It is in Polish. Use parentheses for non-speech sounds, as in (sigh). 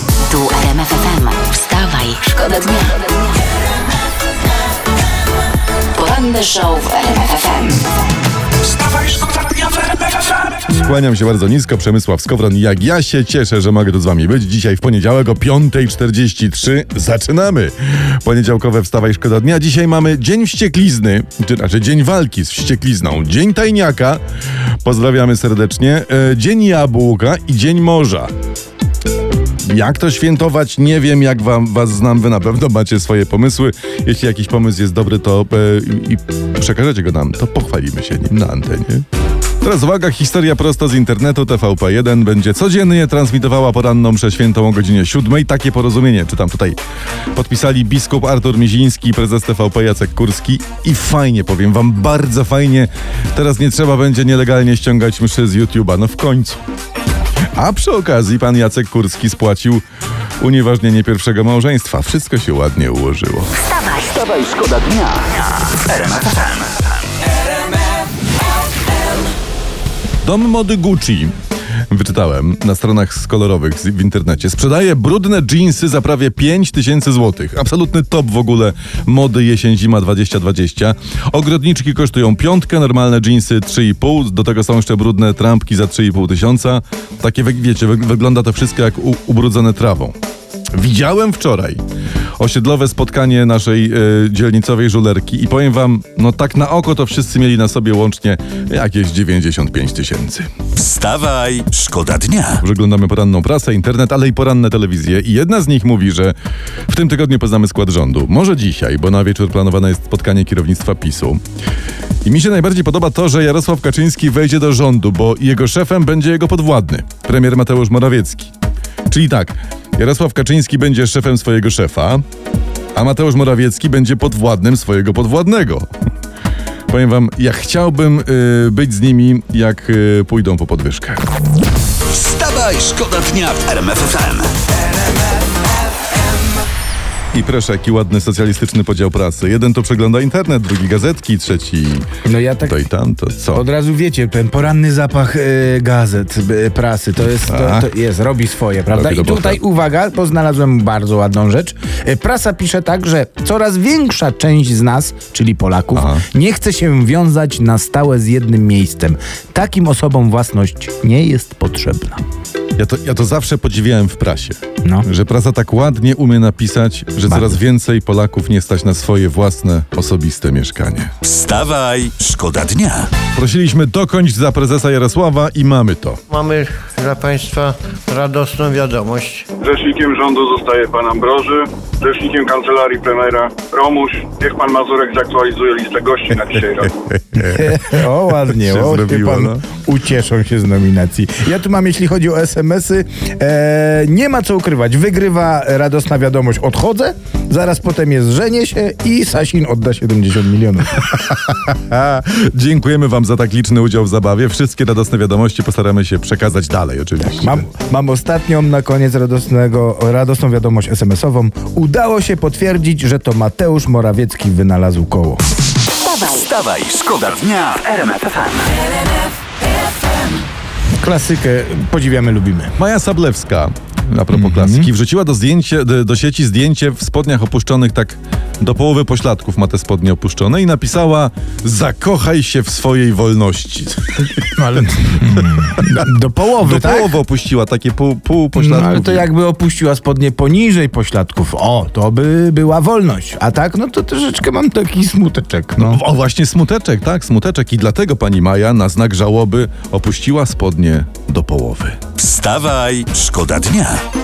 Tu RMF FM. Wstawaj, szkoda dnia. Poranny show w RMF FM. Wstawaj, szkoda dnia w. Kłaniam się bardzo nisko, Przemysław Skowron. Jak ja się cieszę, że mogę tu z wami być. Dzisiaj w poniedziałek o 5.43 zaczynamy. Poniedziałkowe Wstawaj Szkoda Dnia. Dzisiaj mamy Dzień Wścieklizny, czy znaczy Dzień Walki z Wścieklizną. Dzień Tajniaka. Pozdrawiamy serdecznie. E, Dzień Jabłka i Dzień Morza. Jak to świętować? Nie wiem, jak wam, was znam, wy na pewno macie swoje pomysły. Jeśli jakiś pomysł jest dobry, to e, i przekażecie go nam, to pochwalimy się nim na antenie. Teraz uwaga, historia prosto z internetu TVP1 będzie codziennie transmitowała poranną przeświętą o godzinie 7. Takie porozumienie, czytam tutaj, podpisali biskup Artur Miziński, prezes TVP Jacek Kurski i fajnie, powiem wam, bardzo fajnie. Teraz nie trzeba będzie nielegalnie ściągać mszy z YouTube'a, no w końcu. A przy okazji pan Jacek Kurski spłacił unieważnienie pierwszego małżeństwa. Wszystko się ładnie ułożyło. Wstawaj, szkoda dnia. Dom mody Gucci. Wyczytałem na stronach kolorowych w internecie. Sprzedaje brudne jeansy za prawie 5 tysięcy złotych. Absolutny top w ogóle mody jesień-zima 2020. Ogrodniczki kosztują piątkę, normalne jeansy 3,5. Do tego są jeszcze brudne trampki za 3,5 tysiąca. Takie, wiecie, wy- wygląda to wszystko jak ubrudzone trawą. Widziałem wczoraj osiedlowe spotkanie naszej e, dzielnicowej żulerki i powiem wam, no tak na oko to wszyscy mieli na sobie łącznie jakieś 95 tysięcy. Wstawaj, szkoda dnia. Przeglądamy poranną prasę, internet, ale i poranne telewizje i jedna z nich mówi, że w tym tygodniu poznamy skład rządu. Może dzisiaj, bo na wieczór planowane jest spotkanie kierownictwa PiSu. I mi się najbardziej podoba to, że Jarosław Kaczyński wejdzie do rządu, bo jego szefem będzie jego podwładny, premier Mateusz Morawiecki. Czyli tak, Jarosław Kaczyński będzie szefem swojego szefa, a Mateusz Morawiecki będzie podwładnym swojego podwładnego. (laughs) Powiem wam, ja chciałbym y, być z nimi, jak y, pójdą po podwyżkę. Wstawaj, szkoda dnia w RMF FM. I proszę, jaki ładny socjalistyczny podział pracy. Jeden to przegląda internet, drugi gazetki, trzeci No ja tak to i tamto. Co? od razu wiecie, ten poranny zapach e, gazet, e, prasy, to jest, to, to jest, robi swoje, prawda? Robi I tutaj uwaga, bo znalazłem bardzo ładną rzecz. E, Prasa pisze tak, że coraz większa część z nas, czyli Polaków, Aha. nie chce się wiązać na stałe z jednym miejscem. Takim osobom własność nie jest potrzebna. Ja to, ja to zawsze podziwiałem w prasie, No. że prasa tak ładnie umie napisać, że coraz więcej Polaków nie stać na swoje własne, osobiste mieszkanie. Wstawaj, szkoda dnia. Prosiliśmy dokończyć za prezesa Jarosława i mamy to. Mamy dla Państwa radosną wiadomość. Rzecznikiem rządu zostaje pan Ambroży, rzecznikiem kancelarii premiera Romuś. Niech pan Mazurek zaktualizuje listę gości na dzisiaj rano. (laughs) (laughs) O, ładnie, o, zrobiło, pan no. ucieszą się z nominacji. Ja tu mam, jeśli chodzi o SMS-y, e, nie ma co ukrywać. Wygrywa radosna wiadomość, odchodzę, zaraz potem jest żenię się i Sasin odda 70 milionów. (laughs) Dziękujemy wam za tak liczny udział w zabawie. Wszystkie radosne wiadomości postaramy się przekazać dalej oczywiście. Mam, mam ostatnią na koniec radosnego, radosną wiadomość SMS-ową. Udało się potwierdzić, że to Mateusz Morawiecki wynalazł koło. Wstawaj, Wstawaj, szkoda dnia w RMF FM. Klasykę podziwiamy, lubimy. Maja Sablewska, a propos klasyki, wrzuciła do, zdjęcie, do, do sieci zdjęcie w spodniach opuszczonych tak do połowy pośladków ma te spodnie opuszczone i napisała zakochaj się w swojej wolności. No ale (laughs) do połowy, Do tak? połowy opuściła takie pół, pół No, pośladków. ale to jakby opuściła spodnie poniżej pośladków. O, to by była wolność. A tak, no to troszeczkę mam taki smuteczek. No. O, właśnie smuteczek, tak, smuteczek. I dlatego pani Maja na znak żałoby opuściła spodnie do połowy. Wstawaj, szkoda dnia.